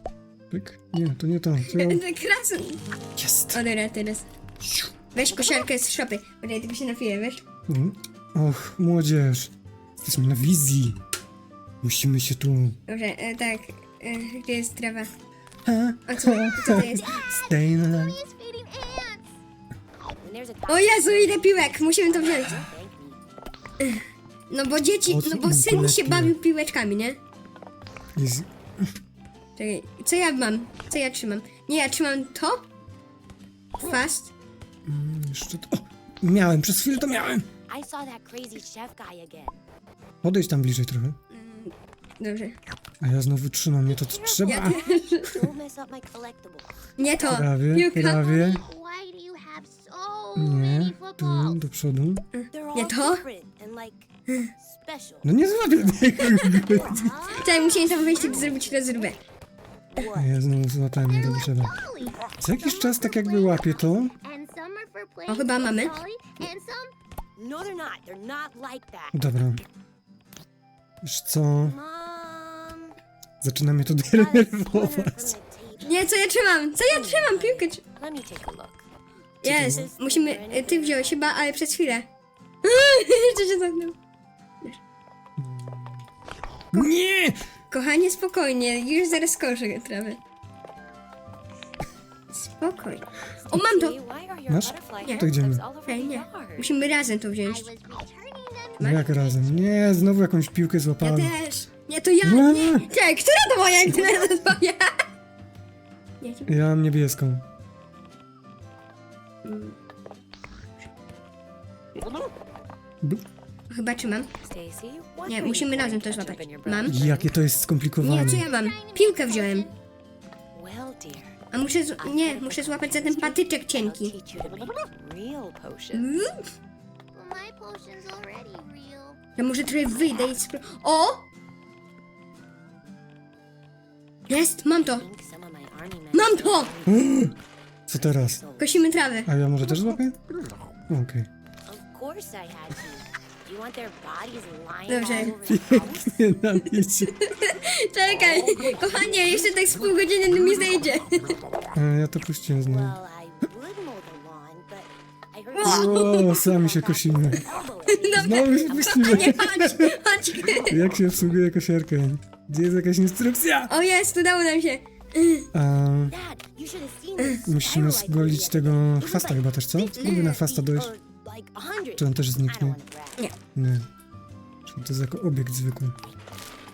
Pyk. Nie, to nie to. Krasy. Jest. O dobra, teraz. Weź kosiarkę z szopy. Bo ja tylko się napiję, wiesz? Mm. Och, młodzież. Jesteśmy na wizji. Musimy się tu... Dobrze, e, tak. E, gdzie jest trawa? Ha, O co, co to jest? Stay O Jezu, ile piłek! Musimy to wziąć. No bo dzieci, no bo syn się bawił piłeczkami, nie? Jest... Czekaj, co ja mam? Co ja trzymam? Nie, ja trzymam to. Fast. Jeszcze to... O, miałem, przez chwilę to miałem. I saw that crazy chef guy again. Podejdź tam bliżej trochę. Dobrze. A ja znowu trzymam mnie to, co trzeba. Ja też. Don't mess up my collectible. Nie to. Prawie, prawie. Why do you have so Nie, many tu, footballs? do przodu. They're all Nie to? different and like special. No nie złapię tego. Czekaj, musimy tam wejść i zrobić. A ja znowu złapałem nie. Dolly. Co jakiś czas tak jakby łapię to. O, chyba mamy. Dolly, and some No, they're not. They're not like that. Dobra. Wiesz co? Mom. Zaczyna mnie to denerwować. Nie, co ja trzymam? Co ja trzymam? Piłkę. tr- Let me take a look. Jest. Musimy. y, Ty wziąłeś chyba, ale przez chwilę. Jeszcze się zamknął. Nie! Kochanie, spokojnie. Już zaraz koszę trawę. Spokojnie. O, mam to! Masz? Nie. To idziemy. Ej, nie. Musimy razem to wziąć. No jak razem? Nie, znowu jakąś piłkę Ja złapałem. też. Nie, to ja. Nie. Nie. Czekaj, która to moja, która to twoja? Nie, Ja mam niebieską. B- chyba trzymam. Stacy, what Nie, musimy razem to złapać. Mam. Jakie to jest skomplikowane. Nie, co ja mam? Piłkę wziąłem. A muszę. Z... Nie, muszę złapać za ten patyczek cienki. Mm? Ja może trochę wyjdę i. O! Jest, mam to. Mam to! Co teraz? Kosimy trawę. A ja może też złapię? Okej. Of course I had to. You want their bodies lying Dobrze. all over the house? Czekaj, kochanie, jeszcze tak z pół godziny mi zejdzie. A ja to puściłem znowu. Well, I would mow the lawn, but I heard O, sami się kosimy. Znowu się puściłem. Nie, chodź, chodź. Jak się obsługuje kosiarkę? Gdzie jest jakaś instrukcja? O jest, udało nam się. A, Dad, you should have seen this musimy zgolić tego chwasta chyba też, co? 50 Mogę na chwasta dojść? Or like 100. Czy on też zniknie? brag. Nie. Nie. Czyli to jest jako obiekt zwykły.